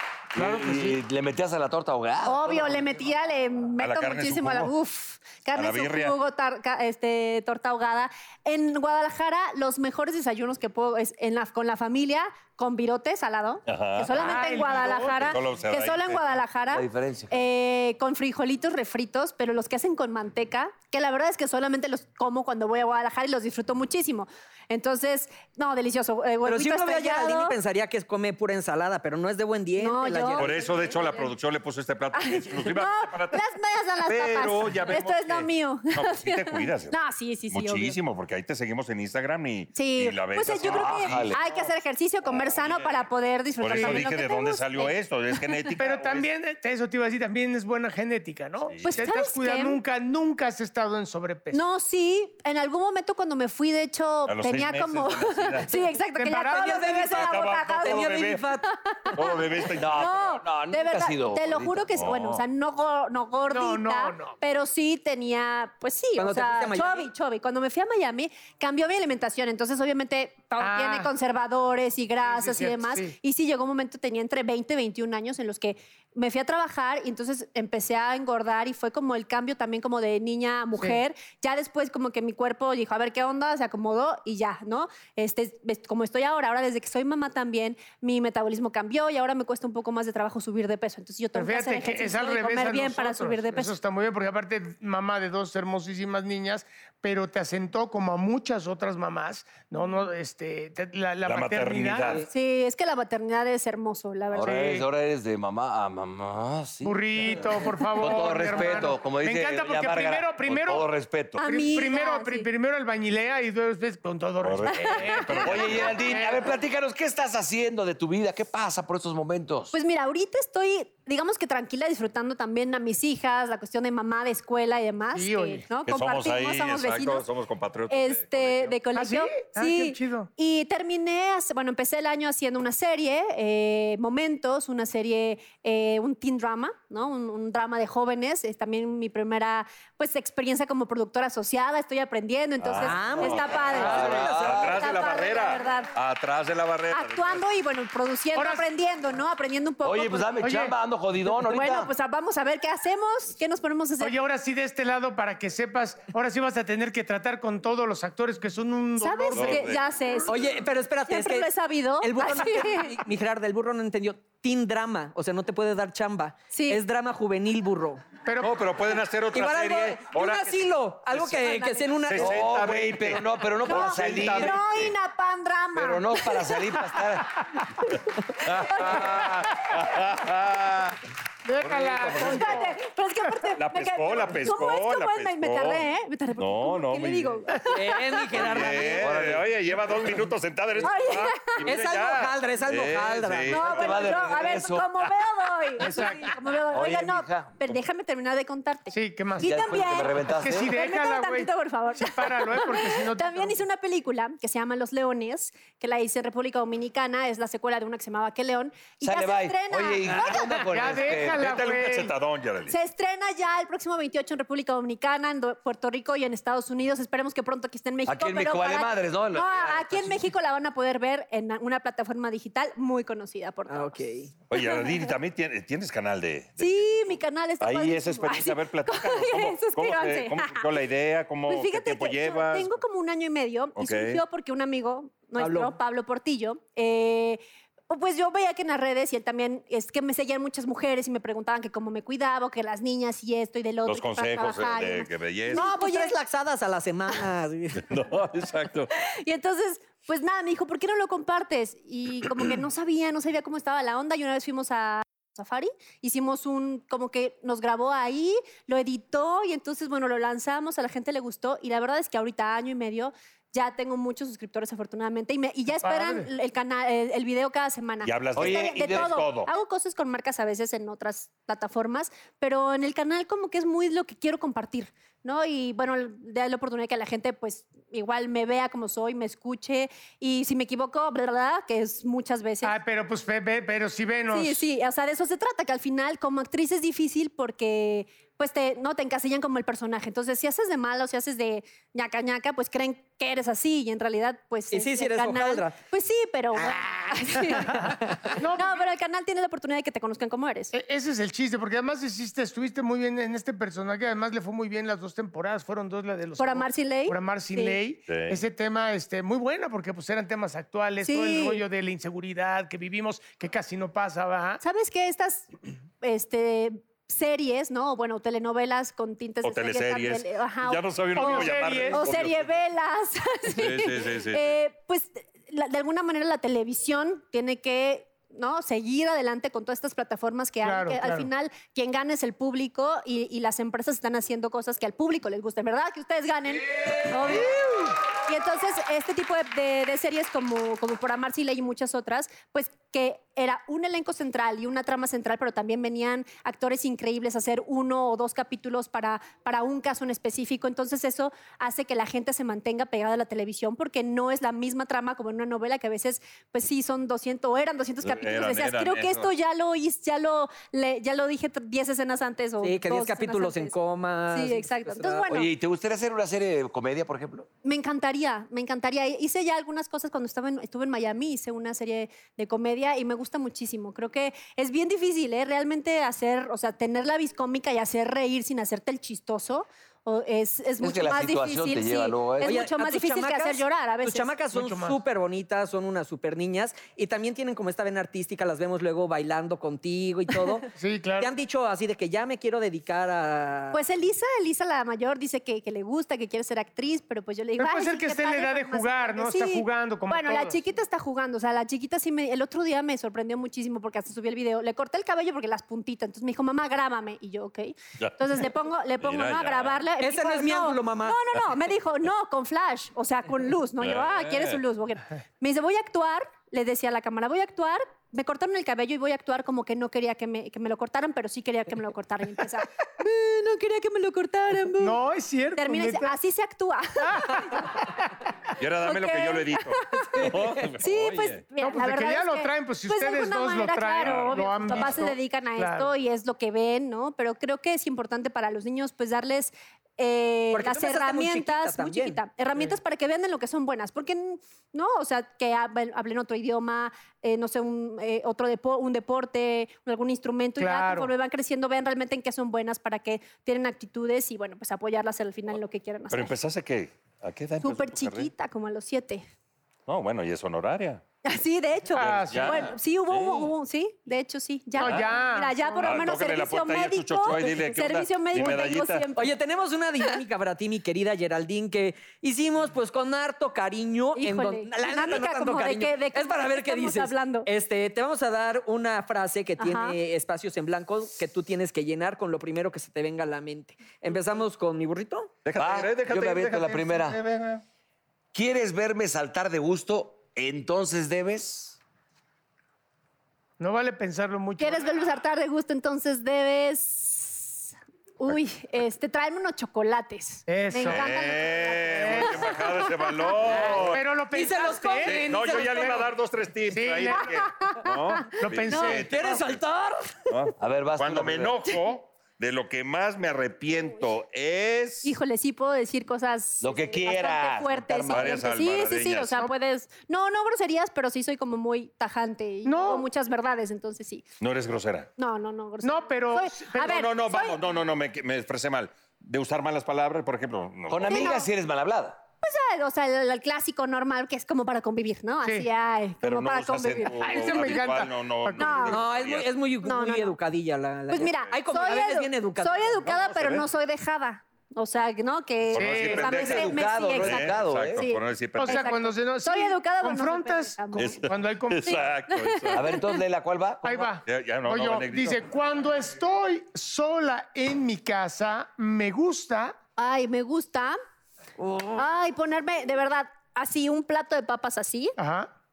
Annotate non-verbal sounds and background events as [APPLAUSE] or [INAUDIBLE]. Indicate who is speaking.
Speaker 1: Claro que sí. ¿Le metías a la torta ahogada?
Speaker 2: Obvio, le metía, le meto
Speaker 3: carne en su
Speaker 2: muchísimo a la
Speaker 3: jugo.
Speaker 2: uf, carne
Speaker 3: la
Speaker 2: en su
Speaker 3: birria.
Speaker 2: jugo, tar- ca- este, torta ahogada. En Guadalajara, los mejores desayunos que puedo es en la- con la familia, con virote salado,
Speaker 3: Ajá.
Speaker 2: que solamente
Speaker 4: Ah, el
Speaker 2: en Guadalajara,
Speaker 3: virote. Solo se
Speaker 2: que
Speaker 3: da
Speaker 2: solo
Speaker 3: ahí,
Speaker 2: en
Speaker 3: sí.
Speaker 2: Guadalajara,
Speaker 1: La diferencia.
Speaker 2: eh, con frijolitos refritos, pero los que hacen con manteca, que la verdad es que solamente los como cuando voy a Guadalajara y los disfruto muchísimo. Entonces, no, delicioso. eh,
Speaker 5: Pero
Speaker 2: huevito
Speaker 5: si uno ve a
Speaker 2: estrellado.
Speaker 5: Geraldine pensaría que come pura ensalada, pero no es de buen diente.
Speaker 2: No,
Speaker 5: la
Speaker 2: yo-
Speaker 5: Geraldine.
Speaker 3: Por eso, de hecho, la producción le puso este plato exclusiva
Speaker 2: No,
Speaker 3: para ti.
Speaker 2: las medias son las
Speaker 3: Pero
Speaker 2: tapas.
Speaker 3: ya vemos
Speaker 2: Esto es lo
Speaker 3: que-
Speaker 2: mío.
Speaker 3: No, pues sí
Speaker 2: [LAUGHS]
Speaker 3: te cuidas.
Speaker 2: No, sí, sí, sí. obvio.
Speaker 3: Muchísimo, porque ahí te seguimos en Instagram y,
Speaker 2: Sí,
Speaker 3: y la ves.
Speaker 2: pues
Speaker 3: así.
Speaker 2: yo creo que
Speaker 1: Ájale.
Speaker 2: hay que hacer ejercicio, comer sano para poder disfrutar
Speaker 3: Por eso
Speaker 2: también
Speaker 3: dije
Speaker 2: lo que Eh,
Speaker 3: de
Speaker 2: te
Speaker 3: dónde
Speaker 2: guste.
Speaker 3: salió esto, es genética. o
Speaker 4: Pero
Speaker 3: es-
Speaker 4: también, eh, eso te iba a decir, también es buena genética, ¿no?
Speaker 2: Pues,
Speaker 4: Te
Speaker 2: ¿sabes
Speaker 4: estás cuidando,
Speaker 2: qué?
Speaker 4: nunca, nunca has estado en sobrepeso.
Speaker 2: No, sí, en algún momento cuando me fui, de hecho,
Speaker 3: A los seis
Speaker 2: tenía
Speaker 3: meses
Speaker 2: como.
Speaker 3: de nacida.
Speaker 2: [LAUGHS] sí, exacto,
Speaker 4: Te
Speaker 2: que ya
Speaker 4: embarazas,
Speaker 2: todos los
Speaker 4: ya
Speaker 2: bebés
Speaker 3: Ya
Speaker 2: eran
Speaker 3: estaba todo
Speaker 2: abocados.
Speaker 5: Tenía
Speaker 3: bebé.
Speaker 5: baby fat.
Speaker 3: Todo bebé está
Speaker 1: No, no,
Speaker 2: de
Speaker 1: nunca
Speaker 2: verdad,
Speaker 1: ha sido.
Speaker 2: te lo
Speaker 1: gordita.
Speaker 2: juro que es, bueno, o sea, no, go- no gordita,
Speaker 4: No, no, no.
Speaker 2: pero sí tenía, pues sí,
Speaker 5: Cuando
Speaker 2: o
Speaker 5: te
Speaker 2: sea,
Speaker 5: fuiste a Miami.
Speaker 2: chubby, chubby. Cuando me fui a Miami, cambió mi alimentación, entonces obviamente todo
Speaker 4: Ah.
Speaker 2: tiene conservadores y grasas y
Speaker 4: cierto,
Speaker 2: demás,
Speaker 4: sí.
Speaker 2: y sí llegó un momento, tenía entre 20 y 21 años en los que me fui a trabajar y entonces empecé a engordar y fue como el cambio también como de niña a mujer, ya después como que mi cuerpo dijo, a ver qué onda, se acomodó y ya, ¿no? Este, ves- como estoy ahora, ahora desde que soy mamá también, mi metabolismo cambió y ahora me cuesta un poco más de trabajo subir de peso, entonces yo
Speaker 4: Pero
Speaker 2: tengo que hacer
Speaker 4: fíjate que es
Speaker 2: ejercicio
Speaker 4: al
Speaker 2: y
Speaker 4: revés.
Speaker 2: comer
Speaker 4: a
Speaker 2: bien para
Speaker 4: nosotros.
Speaker 2: subir de
Speaker 4: Eso
Speaker 2: peso.
Speaker 4: está muy bien, porque aparte, mamá de dos hermosísimas niñas, pero te asentó como a muchas otras mamás, ¿no? no este, te- la, la
Speaker 3: La
Speaker 4: maternidad.
Speaker 3: maternidad.
Speaker 2: Sí, es que la maternidad es hermoso, la verdad.
Speaker 1: Ahora,
Speaker 4: Sí.
Speaker 1: eres, ahora eres de mamá a mamá, sí.
Speaker 4: Burrito, por favor.
Speaker 1: Con todo
Speaker 4: mi hermano.
Speaker 1: respeto, como dice
Speaker 4: Me encanta
Speaker 1: doña
Speaker 4: porque
Speaker 1: Bárbara,
Speaker 4: primero,
Speaker 1: con
Speaker 4: primero.
Speaker 1: todo respeto.
Speaker 2: Ah,
Speaker 4: pri-
Speaker 2: Amiga,
Speaker 4: primero, pri-
Speaker 2: sí.
Speaker 4: primero albañilea y dos veces con todo
Speaker 2: [LAUGHS]
Speaker 4: respeto.
Speaker 1: Oye, Geraldine, a ver, platícanos, ¿qué estás haciendo de tu vida? ¿Qué pasa por estos momentos?
Speaker 2: Pues mira, ahorita estoy, digamos que tranquila, disfrutando también a mis hijas, la cuestión de mamá, de escuela y demás.
Speaker 4: Sí,
Speaker 2: que,
Speaker 4: oye.
Speaker 2: ¿no?
Speaker 3: Que somos ahí, exacto, somos compatriotas de
Speaker 2: Este, de colegio.
Speaker 4: ¿Ah, sí? Ah, qué chido.
Speaker 2: Y terminé, hace- bueno, empecé el año haciendo una serie, eh, Momentos, una serie, eh, un teen drama, ¿no? Un, un drama de jóvenes. Es también mi primera, pues, experiencia como productora asociada. Estoy aprendiendo, entonces
Speaker 5: Ah, muy
Speaker 2: está
Speaker 5: bien.
Speaker 2: padre.
Speaker 3: Ah, Atrás,
Speaker 2: Está
Speaker 3: de la
Speaker 2: padre,
Speaker 3: barrera.
Speaker 2: verdad.
Speaker 3: atrás de la barrera.
Speaker 2: Actuando y, bueno, produciendo,
Speaker 4: Ahora-
Speaker 2: aprendiendo, ¿no? Aprendiendo un poco.
Speaker 1: Oye, pues
Speaker 2: porque-
Speaker 1: dame
Speaker 4: Oye,
Speaker 1: chamba, ando ando jodidón ahorita.
Speaker 2: Bueno, pues ah, vamos a ver qué hacemos, qué nos ponemos a hacer.
Speaker 4: Oye, ahora sí de este lado para que sepas, ahora sí vas a tener que tratar con todos los actores que son un dolor.
Speaker 2: ¿Sabes
Speaker 3: no,
Speaker 2: qué?
Speaker 3: güey.
Speaker 2: Ya sé. sí.
Speaker 5: Oye, pero espérate.
Speaker 2: Siempre lo he sabido. Ah,
Speaker 5: El burro, no-
Speaker 2: [LAUGHS]
Speaker 1: [LAUGHS]
Speaker 2: Así.
Speaker 5: mi, mi Gerardo, el burro no entendió. Teen drama. O sea, no te puede dar chamba.
Speaker 2: Sí.
Speaker 5: Es drama juvenil, burro.
Speaker 4: Pero
Speaker 3: No, pero pueden hacer otra
Speaker 5: Igual algo.
Speaker 3: serie.
Speaker 5: de Un
Speaker 3: ahora que-
Speaker 5: asilo. Algo que, que sea en una.
Speaker 3: Sí, sí.
Speaker 1: No,
Speaker 3: Senta,
Speaker 1: güey,
Speaker 3: veinte.
Speaker 1: pero no, pero no, para
Speaker 2: No,
Speaker 1: salir.
Speaker 2: no, Ina Pan Drama.
Speaker 1: Pero no para salir, para estar.
Speaker 2: Ah,
Speaker 3: [LAUGHS]
Speaker 4: déjala. Poncho.
Speaker 2: Espérate, pero es que aparte.
Speaker 3: La
Speaker 2: me
Speaker 3: pescó,
Speaker 2: quedé-
Speaker 3: la pescó,
Speaker 2: ¿Cómo es? ¿Cómo
Speaker 3: la
Speaker 2: es? Me- Me
Speaker 3: pescó.
Speaker 2: tardé, ¿eh? Me tardé. porque
Speaker 3: No,
Speaker 2: ¿cómo?
Speaker 3: no,
Speaker 2: ¿Qué le
Speaker 3: muy
Speaker 2: digo?
Speaker 5: Oh, Bien, mi Gerardo.
Speaker 3: Bien, oye, lleva dos minutos sentada en este
Speaker 2: Oye.
Speaker 3: sofá
Speaker 2: [LAUGHS]
Speaker 3: y mira
Speaker 5: Es algo
Speaker 3: ya.
Speaker 5: hojaldra, es algo hojaldra.
Speaker 3: sí.
Speaker 1: ahí
Speaker 2: No,
Speaker 1: te
Speaker 2: bueno,
Speaker 1: va de
Speaker 2: no, a ver,
Speaker 1: regreso.
Speaker 2: como
Speaker 1: [LAUGHS]
Speaker 2: veo doy. Sí, como veo doy.
Speaker 1: Oye,
Speaker 2: Oiga, no,
Speaker 1: mija.
Speaker 2: pero déjame terminar de contarte.
Speaker 4: Sí, ¿qué más?
Speaker 2: Y
Speaker 1: Ya después de que
Speaker 2: también.
Speaker 1: me reventaste.
Speaker 4: que
Speaker 3: ¿eh?
Speaker 4: sí,
Speaker 2: Permíteme
Speaker 4: déjala, güey.
Speaker 2: tantito, por favor.
Speaker 4: Sí, páralo, ¿eh? Porque si no... te-
Speaker 2: También hice una película que se llama Los Leones, que la hice en República Dominicana, es la secuela de una que se llamaba Que León. Y
Speaker 1: Sale,
Speaker 2: ya se
Speaker 1: bye.
Speaker 2: estrena.
Speaker 1: Oye, ¿y qué onda con
Speaker 4: Ya
Speaker 1: este?
Speaker 4: déjala,
Speaker 3: Métale un
Speaker 4: güey.
Speaker 3: cachetadón, Yareli.
Speaker 2: Se estrena ya el próximo 28 en República Dominicana, en Do- Puerto Rico y en Estados Unidos. Esperemos que pronto aquí esté en México.
Speaker 1: Aquí en
Speaker 2: pero
Speaker 1: México vale
Speaker 2: para-
Speaker 1: madres, ¿no? Lo- ya,
Speaker 2: aquí en México la van a poder ver en una plataforma digital muy conocida por todos.
Speaker 5: Ah, ok.
Speaker 3: Oye, Yareli, también tiene- tienes canal de... de-
Speaker 2: Sí, mi canal está
Speaker 3: Ahí
Speaker 2: padrísimo.
Speaker 3: esa experiencia, a
Speaker 2: Ay,
Speaker 3: ver,
Speaker 2: sí. [LAUGHS]
Speaker 3: platícanos. ¿Cómo, cómo, se,
Speaker 2: Suscríbanse.
Speaker 3: ¿Cómo surgió la idea? ¿Cómo,
Speaker 2: Pues
Speaker 3: ¿Qué
Speaker 2: fíjate
Speaker 3: tiempo
Speaker 2: que yo
Speaker 3: llevas?
Speaker 2: tengo como un año y medio
Speaker 3: Ok.
Speaker 2: y surgió porque un amigo nuestro,
Speaker 5: Pablo.
Speaker 2: Pablo, Portillo, eh, pues yo veía que en las redes y él también, es que me seguían muchas mujeres y me preguntaban que cómo me cuidaba, o que las niñas y esto y del otro.
Speaker 3: Los
Speaker 2: y que para
Speaker 3: consejos eh,
Speaker 2: trabajar y
Speaker 3: de,
Speaker 2: demás.
Speaker 3: de belleza.
Speaker 5: No, pues
Speaker 2: Pues
Speaker 5: tres
Speaker 2: tres
Speaker 5: laxadas a la semana.
Speaker 3: [LAUGHS]
Speaker 5: [LAUGHS]
Speaker 3: No, exacto.
Speaker 2: Y entonces, pues nada, me dijo, ¿por qué no lo compartes? Y como que no sabía, no sabía cómo estaba la onda. Y una vez fuimos a Safari, hicimos un, como que nos grabó ahí, lo editó y entonces, bueno, lo lanzamos, a la gente le gustó. Y la verdad es que ahorita, año y medio, ya tengo muchos suscriptores afortunadamente y, me- y ya esperan
Speaker 4: padre.
Speaker 2: el, canal, el, el video cada semana.
Speaker 3: Y hablas de-
Speaker 1: Oye,
Speaker 2: Está
Speaker 1: y
Speaker 2: de,
Speaker 1: de
Speaker 2: todo.
Speaker 3: todo.
Speaker 2: Hago cosas con marcas a veces en otras plataformas, pero en el canal como que es muy lo que quiero compartir, ¿no? Y bueno, da la oportunidad que la gente pues igual me vea como soy, me escuche y si me equivoco, ¿verdad? Que es muchas veces.
Speaker 4: Ah, pero pues, ve, ve, pero si venos.
Speaker 2: Sí, sí, o sea, de eso se trata, que al final como actriz es difícil porque pues te, no te encasillan como el personaje. Entonces, si haces de malo, si haces de ñaca ñaca, pues creen que eres así y en realidad pues...
Speaker 5: Y sí,
Speaker 2: es
Speaker 5: si
Speaker 2: el
Speaker 5: eres hojaldra. Ah.
Speaker 2: Pues sí, pero... [LAUGHS] Sí.
Speaker 4: No,
Speaker 2: No, pero el canal tiene la oportunidad de que te conozcan como eres.
Speaker 5: Eh,
Speaker 4: E- Ese es el chiste, porque además hiciste, estuviste muy bien en este personaje, además le fue muy bien las dos temporadas, fueron dos la de los...
Speaker 2: Por amar sin ley.
Speaker 4: Por amar sin
Speaker 2: Sí.
Speaker 4: ley.
Speaker 3: Sí.
Speaker 4: Ese tema, este, muy bueno, porque pues eran temas actuales, todo el
Speaker 2: Sí.
Speaker 4: rollo de la inseguridad que vivimos, que casi no pasa, ¿va?
Speaker 2: ¿Sabes qué? Estas este, series, ¿no? O Bueno, telenovelas con tintes
Speaker 3: O
Speaker 2: de serie
Speaker 3: teleseries.
Speaker 2: también, eh, ajá,
Speaker 3: ya no sabía cómo
Speaker 4: series.
Speaker 3: llamarle.
Speaker 2: o serie velas.
Speaker 3: Sí, sí, sí, sí.
Speaker 2: Eh, pues la- de alguna manera la televisión tiene que ¿no? seguir adelante con todas estas plataformas que
Speaker 4: Claro,
Speaker 2: hay, que
Speaker 4: claro.
Speaker 2: al final quien gana es el público y, y las empresas están haciendo cosas que al público les gusten, ¿verdad? Que ustedes ganen. Obvio. Y entonces este tipo de, de- de series como, como Por Amar Sin Ley y muchas otras, pues que era un elenco central y una trama central, pero también venían actores increíbles a hacer uno o dos capítulos para, para un caso en específico. Entonces eso hace que la gente se mantenga pegada a la televisión porque no es la misma trama como en una novela que a veces, pues sí, son 200 o eran 200 capítulos.
Speaker 3: Eran,
Speaker 2: Decías,
Speaker 3: eran,
Speaker 2: creo que
Speaker 3: eso.
Speaker 2: esto ya lo oís- ya lo, le- ya lo dije t- 10 escenas antes. O
Speaker 5: Sí, que 10
Speaker 2: dos escenas
Speaker 5: capítulos en
Speaker 2: antes".
Speaker 5: coma. pues, ah,
Speaker 2: Sí, exacto. Entonces, bueno,
Speaker 1: Oye, ¿y te gustaría hacer una serie de comedia, por ejemplo?
Speaker 2: me encantaría, me encantaría. E, Hice ya algunas cosas cuando estaba en- estuve en Miami, hice una serie de comedia y me gusta muchísimo. Creo que es bien difícil, ¿eh? Realmente hacer, o sea, tener la vis cómica y hacer reír sin hacerte el chistoso. o es, es, mucho
Speaker 1: que la
Speaker 2: más
Speaker 1: situación te
Speaker 2: difícil. sí.
Speaker 1: lleva luego a
Speaker 2: Es
Speaker 1: eso.
Speaker 5: Oye,
Speaker 2: mucho
Speaker 5: a
Speaker 2: más
Speaker 5: tus
Speaker 2: difícil que
Speaker 5: chamacas-
Speaker 2: hacer llorar a veces.
Speaker 5: Tus chamacas
Speaker 4: Mucho
Speaker 5: son
Speaker 4: más.
Speaker 5: súper bonitas, son unas súper niñas y también tienen como esta vena artística, las vemos luego bailando contigo y todo.
Speaker 4: [LAUGHS] Sí, claro.
Speaker 5: Te han dicho así de que ya me quiero dedicar a...
Speaker 2: Pues Elisa, Elisa la mayor, dice que, que le gusta, que quiere ser actriz, pero pues yo le digo...
Speaker 4: Pero puede
Speaker 2: "Ay,
Speaker 4: ser
Speaker 2: sí,
Speaker 4: que
Speaker 2: qué
Speaker 4: esté en la
Speaker 2: padre,
Speaker 4: edad de
Speaker 2: porque más
Speaker 4: jugar,
Speaker 2: grande".
Speaker 4: ¿no? Está jugando como
Speaker 2: Bueno, la
Speaker 4: todos.
Speaker 2: chiquita está jugando, o sea, la chiquita sí me... El otro día me sorprendió muchísimo porque hasta subí el video. Le corté el cabello porque las puntitas, entonces me dijo, mamá, grábame. Y yo, ok.
Speaker 3: Ya.
Speaker 2: Entonces le pongo, le
Speaker 3: [LAUGHS]
Speaker 2: pongo,
Speaker 3: Mira,
Speaker 2: ¿no? A
Speaker 3: ya.
Speaker 2: grabarle. Me
Speaker 5: Ese no es mi ángulo, mamá.
Speaker 2: No, no,
Speaker 5: [LAUGHS]
Speaker 2: no. Me dijo, no, con flash, o sea, con luz, ¿no? Yo, ah, ¿quieres su luz? Bueno. Me dice, voy a actuar, le decía a la cámara, voy a actuar. Me cortaron el cabello y voy a actuar como que no quería que me, que me lo cortaran, pero sí quería que me lo cortaran. Y empieza, [LAUGHS] "Eh, no quería que me lo cortaran. bu".
Speaker 4: No, es cierto.
Speaker 2: Termina y dice,
Speaker 4: neta. Ah,
Speaker 2: así se actúa.
Speaker 3: Y ahora dame lo que yo
Speaker 2: Ok.
Speaker 3: lo edito. No,
Speaker 2: [LAUGHS] Sí,
Speaker 3: oye.
Speaker 2: pues, mira,
Speaker 4: No, pues,
Speaker 2: la
Speaker 4: de que
Speaker 2: verdad
Speaker 4: ya
Speaker 2: es
Speaker 4: lo traen, pues, si
Speaker 2: de
Speaker 4: ustedes
Speaker 2: alguna
Speaker 4: dos lo traen,
Speaker 2: claro,
Speaker 4: lo
Speaker 2: obvio,
Speaker 4: han
Speaker 2: sus papás se
Speaker 4: visto,
Speaker 2: dedican a
Speaker 4: claro.
Speaker 2: esto y es lo que ven, ¿no? Pero creo que es importante para los niños, pues, darles eh,
Speaker 5: Porque
Speaker 2: las
Speaker 5: tú empezaste muy chiquita
Speaker 2: herramientas, muy
Speaker 5: también.
Speaker 2: chiquita, herramientas para que vean de lo que son buenas. Porque, n- no, o sea, que hab- hablen otro idioma, eh, no sé, un, eh, otro depo- un deporte, algún instrumento, y ya
Speaker 4: Claro.
Speaker 2: conforme van creciendo, vean realmente en qué son buenas para que tienen actitudes y, bueno, pues apoyarlas al final en lo que quieran
Speaker 3: Pero
Speaker 2: hacer.
Speaker 3: empezaste qué? ¿A qué edad? empezó
Speaker 2: Súper
Speaker 3: tu carrera?
Speaker 2: chiquita, como a los siete.
Speaker 3: No, bueno, y es honoraria.
Speaker 2: Sí, de hecho.
Speaker 4: Ah, sí.
Speaker 2: Bueno, sí, hubo,
Speaker 3: Sí.
Speaker 2: hubo, hubo, sí, de hecho, sí. Ya,
Speaker 4: No, ya.
Speaker 2: Mira, ya por
Speaker 3: Ah,
Speaker 2: lo menos
Speaker 3: tóquenle la
Speaker 2: servicio
Speaker 3: puerta ahí a tu
Speaker 2: médico.
Speaker 3: chocho, ahí dile, ¿qué onda?
Speaker 2: servicio
Speaker 3: Mi
Speaker 2: médico tengo
Speaker 3: medallita.
Speaker 2: siempre.
Speaker 5: Oye, tenemos una dinámica para ti, mi querida Geraldine, que hicimos pues con harto cariño. en
Speaker 2: Híjole,
Speaker 5: don- la neta,
Speaker 2: dinámica como de qué- de qué-
Speaker 5: es para
Speaker 2: de
Speaker 5: ver
Speaker 2: qué
Speaker 5: qué
Speaker 2: estamos
Speaker 5: dices.
Speaker 2: hablando.
Speaker 5: Este, te vamos a dar una frase que
Speaker 2: Ajá.
Speaker 5: tiene espacios en blanco que tú tienes que llenar con lo primero que se te venga a la mente. Empezamos con mi burrito.
Speaker 1: Va,
Speaker 3: Déjate, ir, déjate,
Speaker 1: yo me
Speaker 3: ir,
Speaker 1: aviento
Speaker 3: déjate
Speaker 1: la
Speaker 3: ir.
Speaker 1: primera.
Speaker 3: Sí, ven, ven.
Speaker 1: ¿Quieres verme saltar de gusto? Entonces debes.
Speaker 4: No vale pensarlo mucho.
Speaker 2: ¿Quieres verlo saltar de gusto? Entonces debes. Uy, este, tráeme unos chocolates.
Speaker 4: Eso.
Speaker 2: Me encantan los
Speaker 3: Eh,
Speaker 2: chocolates.
Speaker 3: muy bien bajado ese valor.
Speaker 4: Pero lo
Speaker 5: Y se
Speaker 4: pensaste.
Speaker 5: los comen.
Speaker 4: ¿eh?
Speaker 5: Ven,
Speaker 3: no,
Speaker 5: se
Speaker 3: yo
Speaker 5: los
Speaker 3: ya le iba a
Speaker 5: pego.
Speaker 3: dar dos, tres tips.
Speaker 4: Sí,
Speaker 3: ahí
Speaker 4: ya.
Speaker 3: de que- ¿no?
Speaker 4: Lo pensé.
Speaker 3: Vete,
Speaker 5: ¿Quieres saltar?
Speaker 3: ¿no?
Speaker 1: A ver, vas. tú,
Speaker 3: Cuando
Speaker 1: la
Speaker 3: me
Speaker 1: primera.
Speaker 3: enojo, de lo que más me arrepiento es.
Speaker 2: Híjole, sí puedo decir cosas
Speaker 1: Lo que
Speaker 2: este,
Speaker 1: quieras,
Speaker 2: bastante fuertes.
Speaker 1: contar
Speaker 3: varias
Speaker 2: hirientes. Sí, sí, sí, o
Speaker 3: almaradeñas.
Speaker 2: sea, puedes... No, no groserías, pero sí soy como muy tajante y
Speaker 4: No.
Speaker 2: digo muchas verdades, entonces sí.
Speaker 3: No eres grosera.
Speaker 2: No, no, no, groserías.
Speaker 4: No, pero-
Speaker 2: Soy-
Speaker 4: pero-
Speaker 2: a ver,
Speaker 3: no, no, no,
Speaker 2: soy-
Speaker 3: vamos, no, no, no, me, me expresé mal. De usar malas palabras, por ejemplo. no.
Speaker 1: Con amigas si eres mal hablada.
Speaker 2: O sea, el, el clásico normal que es como para convivir, ¿no?
Speaker 4: Sí.
Speaker 2: Así, ay, como
Speaker 3: Pero no
Speaker 2: para
Speaker 3: usas en
Speaker 2: convivir.
Speaker 3: tu
Speaker 4: Ay, ese me
Speaker 3: habitual,
Speaker 4: encanta.
Speaker 3: No, no,
Speaker 2: No.
Speaker 5: No, es muy, es muy,
Speaker 2: Ah, No,
Speaker 5: muy
Speaker 2: no, no.
Speaker 5: educadilla la, la-
Speaker 2: Pues mira,
Speaker 5: Ay, como
Speaker 2: soy,
Speaker 5: la ves
Speaker 2: edu-
Speaker 5: bien educada.
Speaker 2: soy educada,
Speaker 3: No, se
Speaker 2: pero
Speaker 3: ve.
Speaker 2: no soy dejada. O sea, ¿no? Que
Speaker 3: Por no
Speaker 4: decir
Speaker 2: o sea, me
Speaker 3: pendeja.
Speaker 2: sé- me
Speaker 1: Educado,
Speaker 2: sigue,
Speaker 1: no
Speaker 2: exacto.
Speaker 1: educado, ¿eh?
Speaker 3: Exacto,
Speaker 2: Sí.
Speaker 3: por no decir
Speaker 4: O sea,
Speaker 2: Exacto.
Speaker 4: cuando se no.
Speaker 2: Soy
Speaker 4: sí,
Speaker 2: educada, bueno,
Speaker 4: Confrontas
Speaker 2: pero-
Speaker 4: con- cuando hay conflicto.
Speaker 3: [LAUGHS] Exacto,
Speaker 1: A
Speaker 3: exacto.
Speaker 1: ver, entonces lee la cual va.
Speaker 4: Ahí va.
Speaker 3: Ya- ya no, no,
Speaker 4: Oye,
Speaker 3: va, negrito.
Speaker 4: dice, cuando estoy sola en mi casa, me gusta.
Speaker 2: Ay, me gusta. Ay, ponerme, de verdad, así un plato de papas así,
Speaker 4: Ajá.